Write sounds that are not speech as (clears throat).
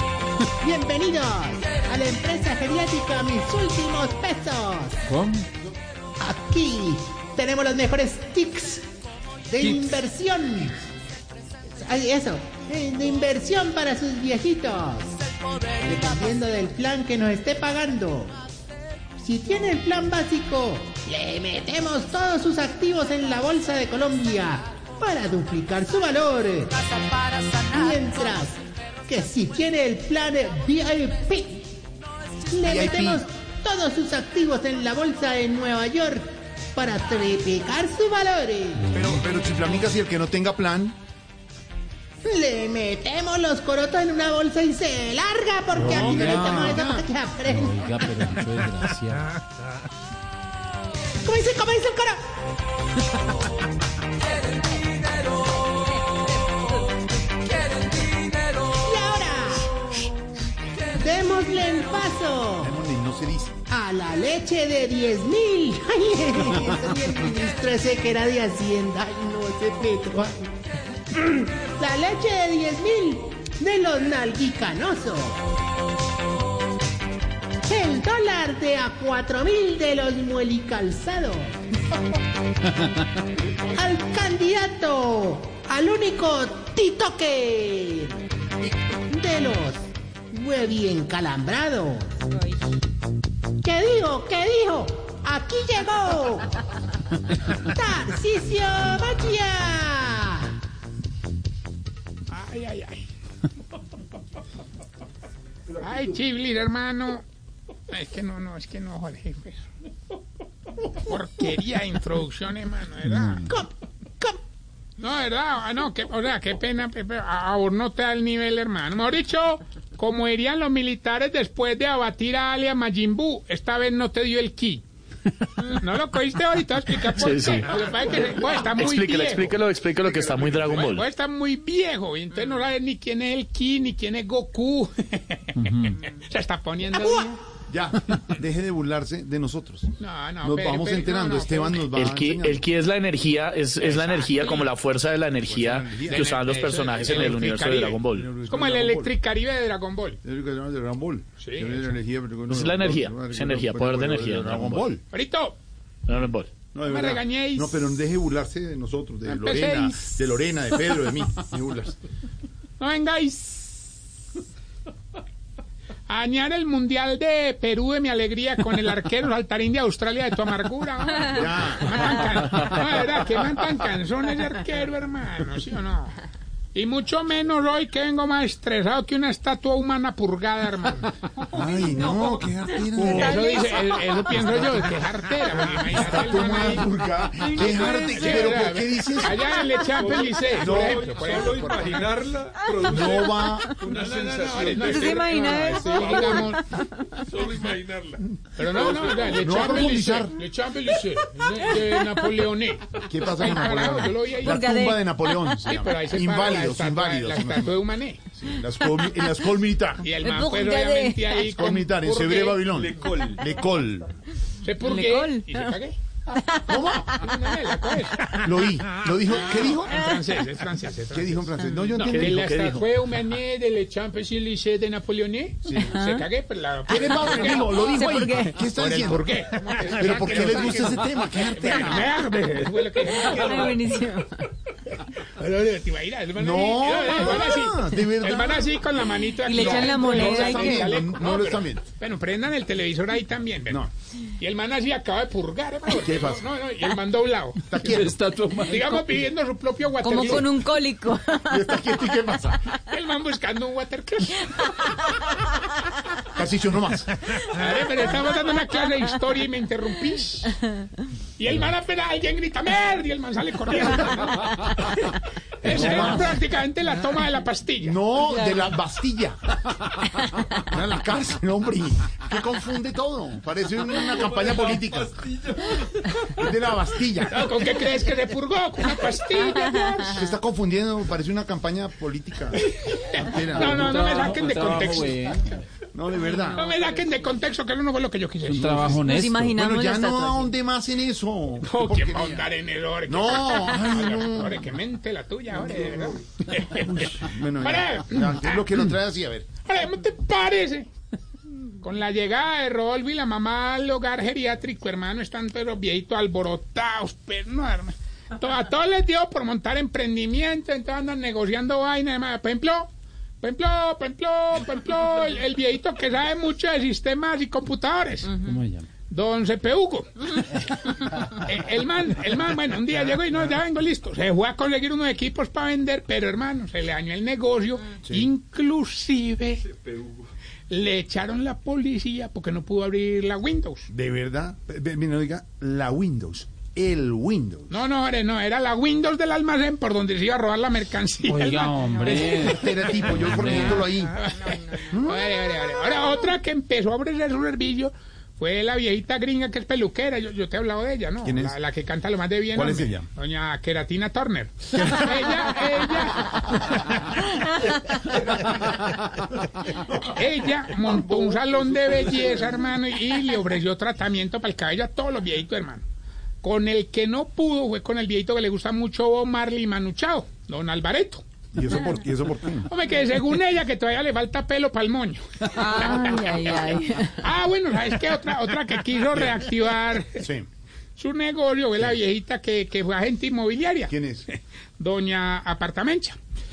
Bienvenidos a la empresa geriátrica Mis Últimos Pesos. ¿Cómo? Aquí tenemos los mejores tips de Tips. inversión. Ay, eso, eh, de inversión para sus viejitos. Dependiendo del plan que nos esté pagando. Si tiene el plan básico, le metemos todos sus activos en la Bolsa de Colombia para duplicar su valor. Mientras que si tiene el plan VIP, VIP. le metemos todos sus activos en la Bolsa de Nueva York para triplicar su valor. Pero, pero Chiflamica, si el que no tenga plan, Le metemos los corotos en una bolsa y se larga porque aquí no le estamos eso para que aprenda. Oiga, pero mucho desgracia. ¿Cómo dice, cómo dice el coro? Y ahora, démosle el paso Emily, no se dice. a la leche de 10 mil. (laughs) Ay, eso sí, el ministro ese que era de Hacienda. Ay, no, ese Petro. (clears throat) ay. La leche de 10 mil de los nalguicanosos. El dólar de a 4 mil de los muelicalzados. (laughs) Al candidato, al único titoque de los huevi encalambrados. ¿Qué dijo? ¿Qué dijo? Aquí llegó Tarcisio Machia. Ay, ay, ay. Ay, Chiblir, hermano. Es que no, no, es que no, Jorge. pues. Porquería de introducción, hermano, ¿verdad? Com, com. No, ¿verdad? Ah, no, que, o sea, qué pena, Pepe. a- Aún no te da el nivel, hermano. Mejor dicho, como dirían los militares después de abatir a Alia Majimbu, esta vez no te dio el ki. No lo cogiste ahorita, explica por qué. Lo que pasa es que, vos, está muy Explíquelo, viejo. explíquelo, explíquelo que está muy Dragon Bueno, Ball. está muy viejo, y entonces no sabe ni quién es el Ki, ni quién es Goku. (laughs) Se está poniendo. bien. (laughs) Ya, deje de burlarse de nosotros. No, no, nos Ah, pero- vamos pero- enterando. no, no, Esteban pero- nos va El ki, enseñando. el ki es la energía, es, es la energía como la fuerza de la Fuerza energía de la energía. que usaban los Eso, personajes eso, en el eso, universo de Caribe. Dragon Ball. Es como el Electricaribe de Dragon Ball. Es lo que llaman de Dragon Ball. Sí, Es la eso. energía, pero no- Es la no- energía, no- es no- energía, no- poder de no- energía, de Dragon Dragon Ball. Ahorito, Dragon Ball. No, de Me verdad. regañéis. Ah, No, pero deje de burlarse de nosotros, de Empecéis. Lorena, de Lorena, de Pedro, de mí. Deje de burlarse. (laughs) no vengáis. A Añar el mundial de Perú de mi alegría con el arquero saltarín de Australia de tu amargura. ¿no? Ya. No, tan can- no, de verdad, que man tan canzón ese arquero, hermano, ¿sí o no? Y mucho menos hoy que vengo más estresado que una estatua humana purgada, hermano. Ay, no, qué artera. Eso, dice, el- eso pienso yo, que es artera. porque imagínate el man ahí. Pulga, Qué arte, pero ¿por qué dices? Allá en Le Champs-Élysées, por ejemplo. por ejemplo, por ejemplo. imaginarla No va. Entonces, produce no, sí, digamos, solo imaginarla. Pero no, no, ya, Le No va a Champs-Élysées, profundizar. Le Champs-Élysées, de, de Napoleoné. ¿Qué pasa con Carajo, yo lo Napoleón? vi ahí. La tumba de Napoleón. se Sí, llama. pero ahí se para Inválidos, la estatua- inválidos. La se llama. estatua de Humané. Las colmi- en las colmita. Y el man, pues, obviamente, ahí... con- Colmitar, en porque- Cebre Babilón. Le col. Le col. Se purgué y se cagué. ¿Cómo? Una vez, la cosa. Lo oí. ¿Lo dijo? ¿Qué dijo? En francés, es francés, es ¿Qué francés. dijo en francés? No, yo No, entendí. de la ¿Qué dijo? estatua humané de Le Champs-Élysées de Napoleoné. Se cagué, pero la... ¿Qué le pasa? Dijo, Lo dijo ahí. ¿Qué está Por el diciendo? purgué. ¿Pero por qué les gusta ese tema? ¿Qué artera? Verde, fue lo que Pero, ¿te imaginas? El man No, así, el man así, ah, de verdad. El man así con la manito aquí. le echan la No, moneda no lo se y están que- sale, viendo, no lo pero- están viendo. Bueno, prendan el televisor ahí también, ven. No. Y el man así acaba de purgar, hermano. ¿Qué pasa? No, no, y el man doblado. Está quieto. Digamos pidiendo su propio Como Waterloo. con un cólico. ¿Y está quieto y qué pasa? El man buscando un Waterloo. Casi yo nomás. A ver, pero estamos dando una clase de historia y me interrumpís. Y el man apenas alguien grita, ¡Merd! Y el man sale corriendo. Esa era prácticamente la toma de la pastilla. No, de la (laughs) Bastilla. Era en la cárcel, hombre. Que confunde todo. Parece una, una campaña política. Es de la Bastilla. ¿Con qué crees que se purgó? Con una pastilla. George? Se está confundiendo, parece una campaña política. Mira, No, no, no me saquen de contexto. No, de No verdad. me saquen de contexto, que eso no fue lo que yo quise Un decir. trabajo Nos honesto. imaginamos Bueno, ya las no tatuajes. ahonde más en eso. No, ¿quién va a ahondar Oh, en el ore? No, ay, no. Ore, que mente la tuya, ore, de verdad. Bueno, ya, Para. ya, ¿qué es lo que lo trae así? A ver. Ore, ¿cómo te parece? Con la llegada de Rodolfo y la mamá al hogar geriátrico, hermano, están todos los viejitos alborotados, pero no, hermano. To- A todos les dio por montar emprendimiento, entonces andan negociando vainas, hermano. Por ejemplo, por ejemplo, por ejemplo, por ejemplo, el, el viejito que sabe mucho de sistemas y computadores. ¿Cómo se llama? Don Cepehugo. Eh, el man, el man, bueno, un día llegó y no, ya vengo listo. Se fue a conseguir unos equipos para vender, pero hermano, se le dañó el negocio. Inclusive le echaron la policía porque no pudo abrir la Windows. De verdad. Ve- ve- Mira, oiga, la Windows. El Windows. No, no, hombre, no, era la Windows del almacén por donde se iba a robar (laughs) la mercancía. Oiga, hombre. Este tipo, yo poniéndolo ahí. Ore, ore, ore. Ahora, otra que empezó a ofrecer su servicio fue la viejita gringa que es peluquera. Yo, yo te he hablado de ella, ¿no? ¿Quién es? La, la que canta lo más de bien. ¿Cuál es hombre. ella? Doña Queratina Turner. (laughs) ella, ella. ella montó un salón de belleza, hermano, y, y le ofreció tratamiento para el cabello a todos los viejitos, hermano. Con el que no pudo fue con el viejito que le gusta mucho Bob Marley y Manu Chao, don Alvareto. ¿Y eso por, y eso por qué? Hombre, que según ella que todavía le falta pelo para el moño. Ay, ay, ay. Ah, bueno, ¿sabes qué? Otra, otra que quiso reactivar Sí. su negocio fue la viejita que, que fue agente inmobiliaria, ¿Quién es? (laughs) doña Apartamencha.